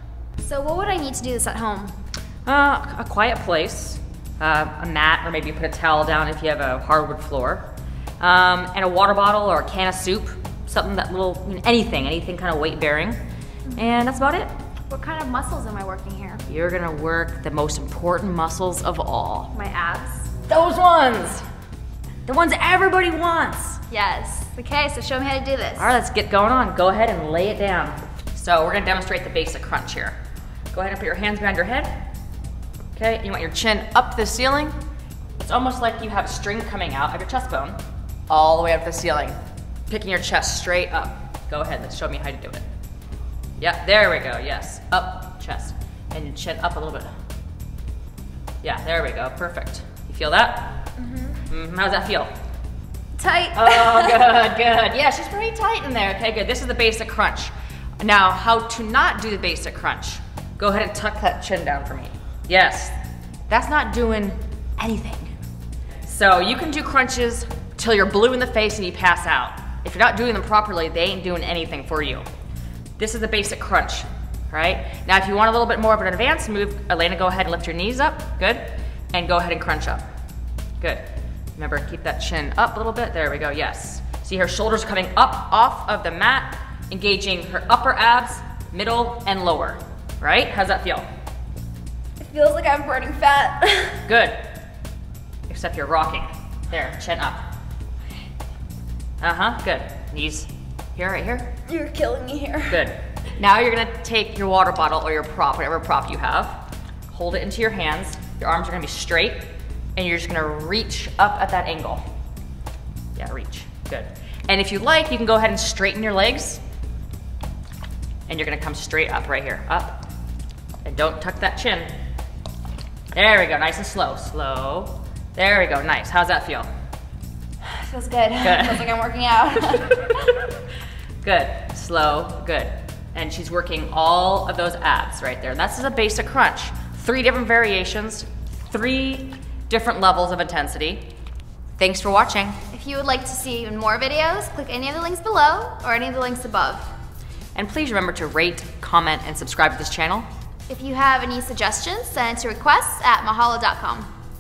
So what would I need to do this at home? Uh, a quiet place, uh, a mat, or maybe put a towel down if you have a hardwood floor, um, and a water bottle or a can of soup, something that little, I mean, anything, anything kind of weight bearing, and that's about it. What kind of muscles am I working here? You're gonna work the most important muscles of all. My abs? Those ones! The ones everybody wants! Yes. Okay, so show me how to do this. All right, let's get going on. Go ahead and lay it down. So we're gonna demonstrate the basic crunch here. Go ahead and put your hands behind your head. Okay, you want your chin up to the ceiling. It's almost like you have a string coming out of your chest bone, all the way up to the ceiling. Picking your chest straight up. Go ahead, let's show me how to do it. Yeah, there we go, yes. Up, chest. And your chin up a little bit. Yeah, there we go, perfect. Feel that? Mm-hmm. Mm, how does that feel? Tight. Oh, good, good. Yeah, she's pretty tight in there. Okay, good. This is the basic crunch. Now, how to not do the basic crunch. Go ahead and tuck that chin down for me. Yes, that's not doing anything. So you can do crunches till you're blue in the face and you pass out. If you're not doing them properly, they ain't doing anything for you. This is the basic crunch, right? Now, if you want a little bit more of an advanced move, Alena, go ahead and lift your knees up. Good. And go ahead and crunch up. Good. Remember, keep that chin up a little bit. There we go, yes. See her shoulders coming up off of the mat, engaging her upper abs, middle, and lower, right? How's that feel? It feels like I'm burning fat. Good. Except you're rocking. There, chin up. Uh-huh, good. Knees here, right here. You're killing me here. Good. Now you're gonna take your water bottle or your prop, whatever prop you have, hold it into your hands. Your arms are gonna be straight, and you're just gonna reach up at that angle. Yeah, reach, good. And if you like, you can go ahead and straighten your legs, and you're gonna come straight up right here, up. And don't tuck that chin. There we go, nice and slow, slow. There we go, nice. How's that feel? Feels good. Good. Feels like I'm working out. Good, slow, good. And she's working all of those abs right there. And that's just a basic crunch. Three different variations, three different levels of intensity. Thanks for watching. if you would like to see even more videos, click any of the links below or any of the links above. And please remember to rate, comment, and subscribe to this channel. If you have any suggestions, send it to requests at mahalo.com.